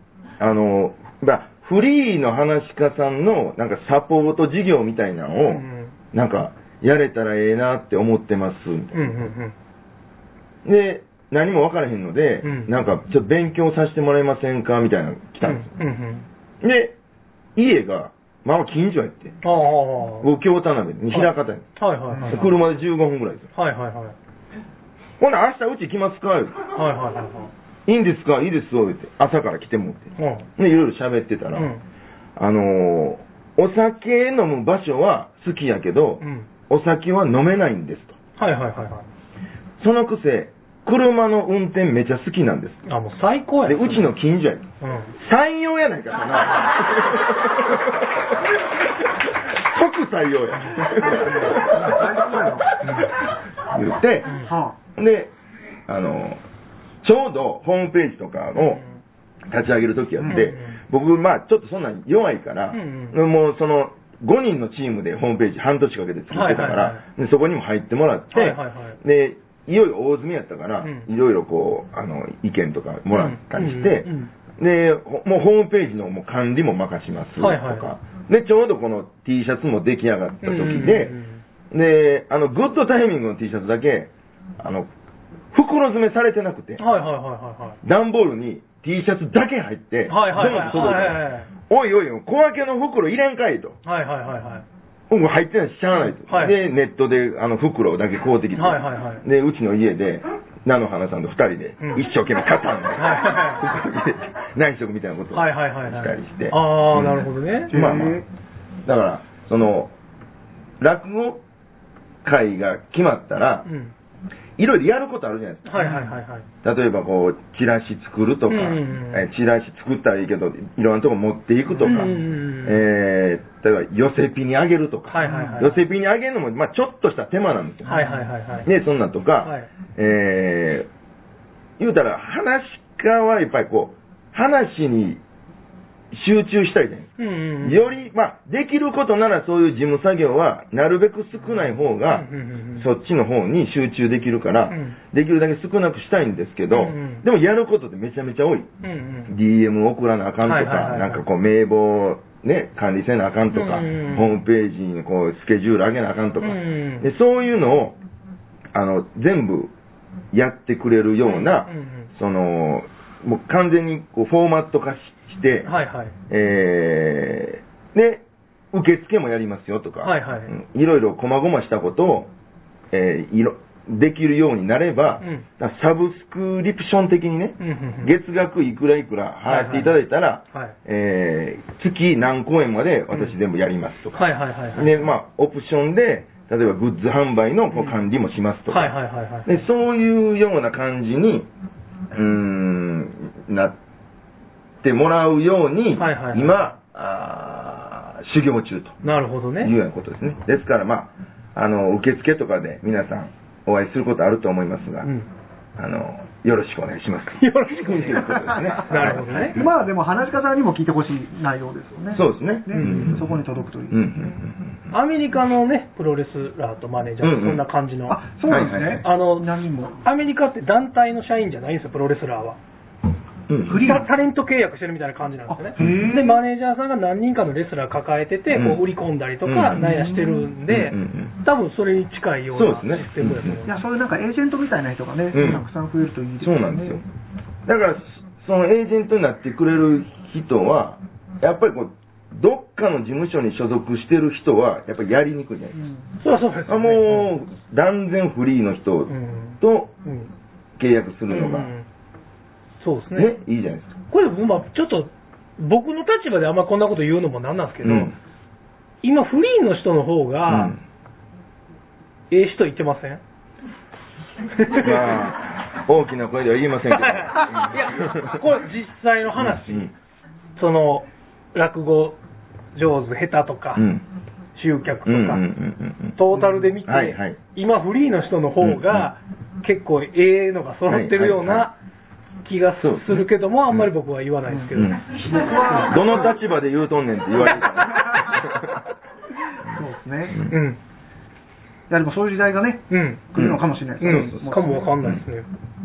あの、まあフリーの話し家さんのなんかサポート事業みたいなのを、うんなんかやれたらええなって思ってます、うんうんで、何も分からへんので、うんなんか、ちょっと勉強させてもらえませんかみたいなの来たんですよ。うんうんで、家が、まあ近所やって。ああ僕、京田辺、平方や、はいはいはい車で15分ぐらいですよ。はいはいはいほんなら明日うち来ますか言うてはいはいはいいんですかいいですよ、言って。朝から来てもって。はいで、いろいろ喋ってたら、うんあのーお酒飲む場所は好きやけど、うんお酒は飲めないんですと。はいはいはいはいそのくせ、車の運転めちゃ好きなんです。あもう最高やで、うちの近所やと。うん山陽やないか、そんな。 即採用や。言って、はで、あの、ちょうどホームページとかを立ち上げるときやって、僕、まあ、ちょっとそんなん弱いから、うんもうその、5人のチームでホームページ半年かけて作ってたから、はいはいでそこにも入ってもらって、はいはいはで、いよいよ大詰めやったから、うんいろいろこう、あの、意見とかもらったりして、うんで、ほもうホームページのもう管理も任しますとか、はいはいで、ちょうどこの T シャツも出来上がった時で、うんで、あの、グッドタイミングの T シャツだけ、あの、袋詰めされてなくて、はいはいはいはいはい段ボールに T シャツだけ入って、はいはいはい全部届いておいおい、小分けの袋いらんかいと。はいはいはいはいもう入ってないし、しゃあないと。はいで、ネットで、あの、袋だけ買うてきて、はいはいはいで、うちの家で、菜の花さんと二人でうん、一生懸命買ったんで、はい袋入れて 内職みたいなことをはいはいはいはいしたりして。あーうんなるほどねまあまあへえ。だから、その、落語会が決まったらう、んいろいろやることあるじゃないですか。はいはいはいはい例えばこう、チラシ作るとか、うんうんうんえーチラシ作ったらいいけど、いろんなとこ持っていくとか、うんうんうんえー例えば寄せピにあげるとか、はいはいはい寄せピにあげるのも、まあちょっとした手間なんですよ。はいはいはいはいね、そんなんとか、はいえー言うたら、話し家はやっぱりこう、話に集中したいじゃないですうか。んうんうんより、まあ、できることならそういう事務作業は、なるべく少ない方がうんうんうんうん、そっちの方に集中できるからうん、できるだけ少なくしたいんですけどうんうん、でもやることってめちゃめちゃ多うい。んうん DM 送らなあかんとはかいはいはいは、いなんかこう名簿ね、管理せなあかんとか、うんうんうんホームページにこうスケジュール上げなあかんとか、うんうんでそういうのを、あの、全部やってくれるようなうんうんうん、その、もう完全にこうフォーマット化しして、はいはいえーで、受付もやりますよとか、はいはいうんいろいろ細々したことを、えーいろできるようになれば、うんだからサブスクリプション的にね、うんうんうん月額いくらいくら払っていただいたら、はいはいはいえー月何公演まで私全部やりますとか、はいはいはいはい。でまあ、オプションで、例えばグッズ販売のこう管理もしますとか、はいはいはいはい。でそういうような感じに、うーん、なってもらうように、はいはいはい今あー修行中となるほどね。いうようなことですね。ですから、まあ、あの、受付とかで皆さんお会いすることあると思いますが、うん。あの、よろしくお願いします。よろしくお願いしというこまとですす。ね なるほどね。今はでも、話し家さんにも聞いてほしい内容ですよね。そうですね。ねうんそこに届くといううんうんうんアメリカのね、プロレスラーとマネージャーってこんな感じの。あ、そうなんですね。あの、何人も。アメリカって団体の社員じゃないんですよ、プロレスラーは。うんフリータタレント契約してるみたいな感じなんですよあへねー。で、マネージャーさんが何人かのレスラー抱えてて、うんこう売り込んだりとか、うんなんやしてるんでうんうんう、多分それに近いようなそうですねシステムだと思いいまや、そういうなんかエージェントみたいな人がね、うんたくさん増えるといいですそね。うなんですよ。だから、そのエージェントになってくれる人は、やっぱりこう、どっかの事務所に所属してる人は、やっぱりやりにくいじゃなういですんす。そうそうですか。あよね。もう、断然フリーの人うんとうん、うん。契約するのが、うんそうですねね、いいじゃないですか。これ、まあ、ちょっと、僕の立場であんまこんなこと言うのもなんなんですけど、うん今、フリーの人の方が、うんええ人いってませんまあ、大きな声では言えませんけど。 いや、これ実際の話、うんその、落語上手、下手とか、うん集客とか、うんうんうんうんトータルで見て、はいはい今フリーの人の方が、結構ええのが揃ってるような気がすそうですねるけども、あんまり僕は言わないですけど、うんどの立場で言うとんねんって言われるから。 そうですね。いうん、や、でもそういう時代がね、うん、来るのかもしれないですねうん、かもわかんないですね。